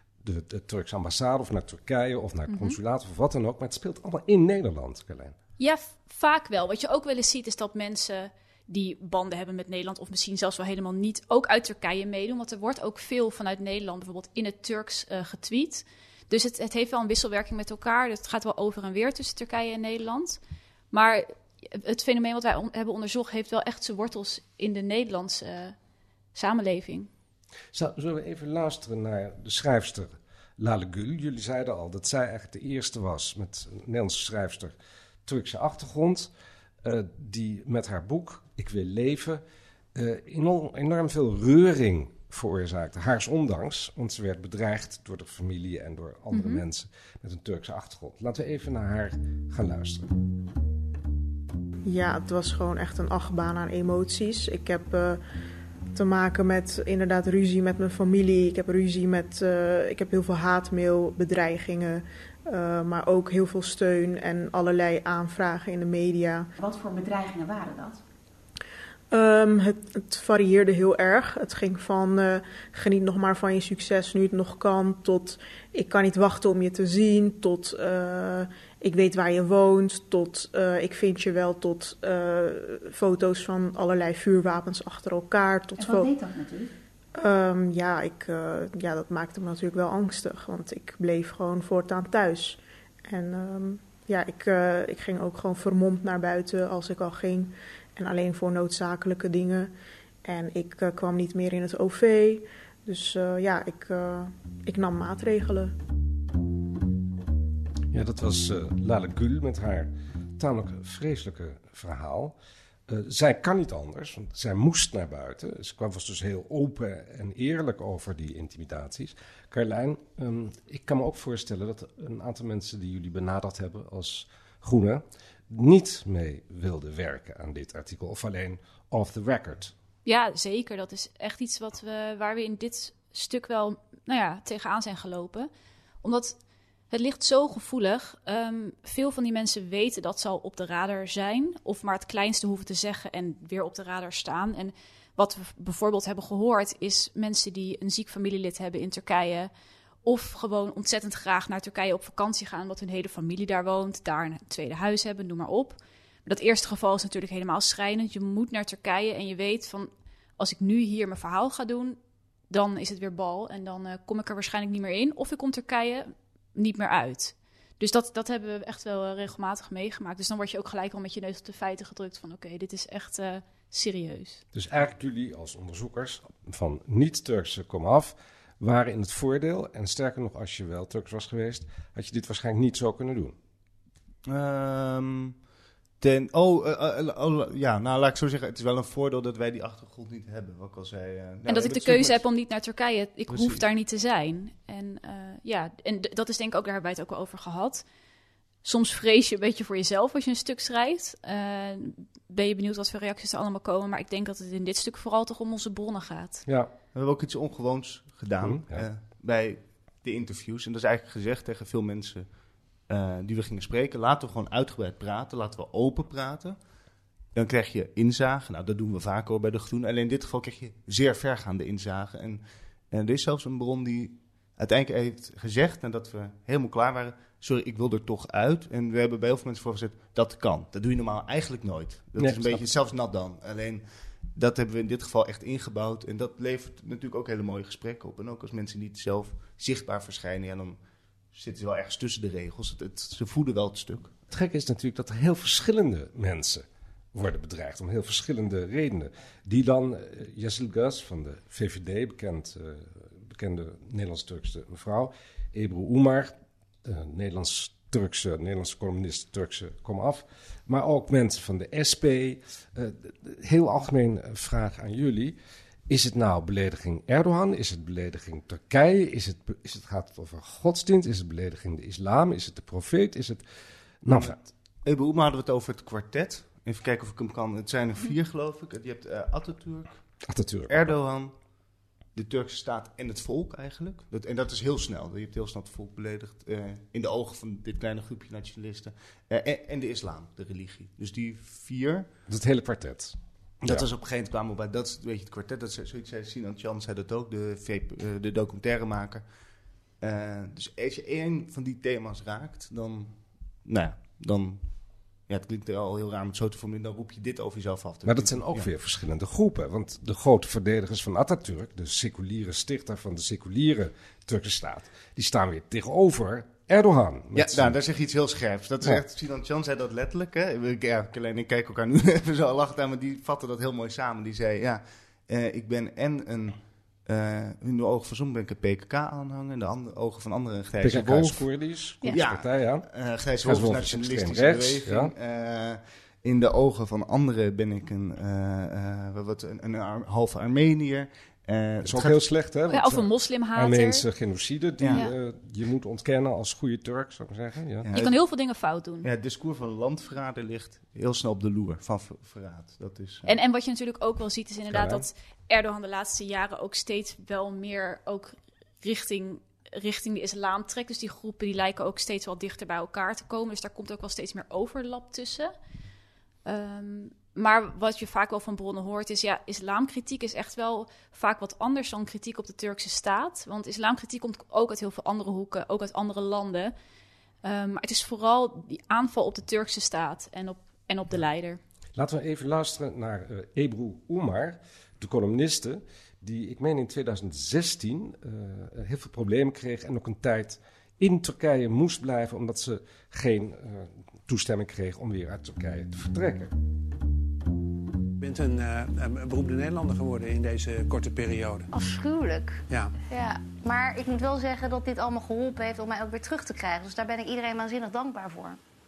de, de Turkse ambassade of naar Turkije of Mhm. naar het consulaat of wat dan ook. Maar het speelt allemaal in Nederland, Carlijn. Ja, vaak wel. Wat je ook wel eens ziet is dat mensen die banden hebben met Nederland, of misschien zelfs wel helemaal niet, ook uit Turkije meedoen. Want er wordt ook veel vanuit Nederland bijvoorbeeld in het Turks eh, getweet. Dus het, het heeft wel een wisselwerking met elkaar. Het gaat wel over en weer tussen Turkije en Nederland. Maar het fenomeen wat wij on- hebben onderzocht heeft wel echt zijn wortels in de Nederlandse eh, samenleving. Zullen we even luisteren naar de schrijfster Lale Gül? Jullie zeiden al dat zij eigenlijk de eerste was met een Nederlandse schrijfster Turkse achtergrond. eh, die met haar boek Ik wil leven eh, enorm, enorm veel reuring veroorzaakte. Haars ondanks, want ze werd bedreigd door de familie en door andere Mhm. mensen met een Turkse achtergrond. Laten we even naar haar gaan luisteren. Ja, het was gewoon echt een achtbaan aan emoties. Ik heb eh, te maken met inderdaad ruzie met mijn familie. Ik heb ruzie met. eh, ik heb heel veel haatmail, bedreigingen. eh, maar ook heel veel steun en allerlei aanvragen in de media. Wat voor bedreigingen waren dat? Ehm, het, het varieerde heel erg. Het ging van eh, geniet nog maar van je succes nu het nog kan, tot ik kan niet wachten om je te zien, tot ik weet waar je woont, tot eh, ik vind je wel, tot eh, foto's van allerlei vuurwapens achter elkaar. Tot En wat deed dat u? Ehm, ja, ik, eh, ja, dat maakte me natuurlijk wel angstig, want ik bleef gewoon voortaan thuis. En ehm, ja, ik, ik ging ook gewoon vermomd naar buiten als ik al ging. En alleen voor noodzakelijke dingen. En ik kwam niet meer in het OV. Dus ja, ik, ik nam maatregelen. Ja, dat was eh Lale Gül met haar tamelijk vreselijke verhaal. Eh, zij kan niet anders, want zij moest naar buiten. Ze kwam was dus heel open en eerlijk over die intimidaties. Carlijn, ehm, ik kan me ook voorstellen dat een aantal mensen die jullie benaderd hebben als groene niet mee wilden werken aan dit artikel, of alleen off the record. Ja, zeker. Dat is echt iets wat we, waar we in dit stuk wel nou ja, tegenaan zijn gelopen. Omdat het ligt zo gevoelig. Ehm, veel van die mensen weten dat ze al op de radar zijn. Of maar het kleinste hoeven te zeggen en weer op de radar staan. En wat we bijvoorbeeld hebben gehoord is mensen die een ziek familielid hebben in Turkije. Of gewoon ontzettend graag naar Turkije op vakantie gaan, omdat hun hele familie daar woont. Daar een tweede huis hebben, noem maar op. Dat eerste geval is natuurlijk helemaal schrijnend. Je moet naar Turkije en je weet van... als ik nu hier mijn verhaal ga doen, dan is het weer bal. En dan eh, kom ik er waarschijnlijk niet meer in. Of ik kom Turkije niet meer uit. Dus dat, dat hebben we echt wel eh, regelmatig meegemaakt. Dus dan word je ook gelijk al met je neus op de feiten gedrukt van... oké, dit is echt eh, serieus. Dus eigenlijk jullie als onderzoekers van niet-Turkse komaf waren in het voordeel. En sterker nog, als je wel Turks was geweest, had je dit waarschijnlijk niet zo kunnen doen. Ehm, ten, oh, eh, eh, oh, ja, nou laat ik zo zeggen, het is wel een voordeel dat wij die achtergrond niet hebben, wat ik al zei. eh. Nou, en dat ik de keuze super- heb om niet naar Turkije. Ik Precies. hoef daar niet te zijn. En eh, ja, en dat is denk ik ook, daar hebben wij het ook wel over gehad. Soms vrees je een beetje voor jezelf als je een stuk schrijft. Eh, ben je benieuwd wat voor reacties er allemaal komen. Maar ik denk dat het in dit stuk vooral toch om onze bronnen gaat. Ja, We hebben ook iets ongewoons gedaan ja. eh, bij de interviews. En dat is eigenlijk gezegd tegen veel mensen eh, die we gingen spreken. Laten we gewoon uitgebreid praten. Laten we open praten. Dan krijg je inzage. Nou, dat doen we vaak hoor bij de Groen. Alleen in dit geval krijg je zeer vergaande inzage. En, en er is zelfs een bron die uiteindelijk heeft gezegd, nadat we helemaal klaar waren... Sorry, ik wil er toch uit. En we hebben bij heel veel mensen voorgezet, dat kan. Dat doe je normaal eigenlijk nooit. Dat Nee, is een beetje zelfs nat dan. Alleen dat hebben we in dit geval echt ingebouwd. En dat levert natuurlijk ook hele mooie gesprekken op. En ook als mensen niet zelf zichtbaar verschijnen, ja, dan zitten ze wel ergens tussen de regels. Het, het- ze voeden wel het stuk. het gekke is natuurlijk dat er heel verschillende mensen worden bedreigd. Om heel verschillende redenen. Die dan, uh, Yassil Gus van de VVD, bekend, eh, bekende Nederlands-Turkse mevrouw. Ebru Umar, eh, Nederlands-Turkse, Nederlandse columnist, Turkse komaf. Maar ook mensen van de SP. Eh, heel algemeen eh, vraag aan jullie. Is het nou belediging Erdogan? Is het belediging Turkije? Is het, is het, gaat het over godsdienst? Is het belediging de islam? Is het de profeet? Is het... Nou. Ebbe Oema hadden we het over het kwartet. Even kijken of ik hem kan. Het zijn er vier, geloof ik. Je hebt eh Atatürk, Atatürk. Erdogan, de Turkse staat en het volk eigenlijk. Dat, en dat is heel snel. Je hebt heel snel het volk beledigd eh, in de ogen van dit kleine groepje nationalisten. Eh, en, en de islam, de religie. Dus die vier. Het hele kwartet. Dat was op een gegeven moment kwamen we bij, dat is een beetje het kwartet. Dat is, zoiets zei Sinan Chan, zei dat ook, de, VP, eh, de documentairemaker. Eh, dus als je één van die thema's raakt, dan, nou ja, dan, ja, het klinkt al heel raar om het zo te formuleren, dan roep je dit over jezelf af. Maar dat zijn ook Ja. weer verschillende groepen. Want de grote verdedigers van Atatürk, de seculiere stichter van de seculiere Turkse staat, die staan weer tegenover Erdogan. Ja, nou, daar zeg je iets heel scherps. Dat is Ja. echt, Sinan Chan zei dat letterlijk. Hè? Ik- Ja, alleen ik kijk elkaar nu even zo lachen aan, maar die vatte dat heel mooi samen. Die zei, ja, eh, ik ben en een, eh, in de ogen van sommigen ben ik een PKK-aanhanger, in de andere, ogen van anderen een grijze PKK wolf. Koerdisch, Ja. Koerdische partij, ja. Eh grijze Wolf wolf is nationalistische rechts, beweging. In de ogen van anderen ben ik een, wat, een, een Ar- halve Armeniër. Eh, Dat is het ook gaat- heel slecht, hè? Ja, want, of een eh, moslimhater. Armeense genocide die Ja. eh, je moet ontkennen als goede Turk, zou ik maar zeggen. Ja. Ja, Je kan heel veel dingen fout doen. ja, het discours van landverraden ligt heel snel op de loer van ver- verraad. Dat is, eh, En, en wat je natuurlijk ook wel ziet, is inderdaad Ja. dat Erdogan de laatste jaren ook steeds wel meer ook richting, richting de islam trekt. Dus die groepen die lijken ook steeds wel dichter bij elkaar te komen. Dus daar komt ook wel steeds meer overlap tussen. Ehm, maar wat je vaak wel van bronnen hoort is, ja, islamkritiek is echt wel vaak wat anders dan kritiek op de Turkse staat. Want islamkritiek komt ook uit heel veel andere hoeken, ook uit andere landen. Ehm, maar het is vooral die aanval op de Turkse staat en op, en op de leider. Laten we even luisteren naar eh Ebru Umar, de columniste, die ik meen in 2016 eh, heel veel problemen kreeg en ook een tijd in Turkije moest blijven omdat ze geen eh, toestemming kreeg om weer uit Turkije te vertrekken. Je bent een, eh, een beroemde Nederlander geworden in deze korte periode. Afschuwelijk. Ja. Ja, maar ik moet wel zeggen dat dit allemaal geholpen heeft om mij ook weer terug te krijgen. Dus daar ben ik iedereen waanzinnig dankbaar voor.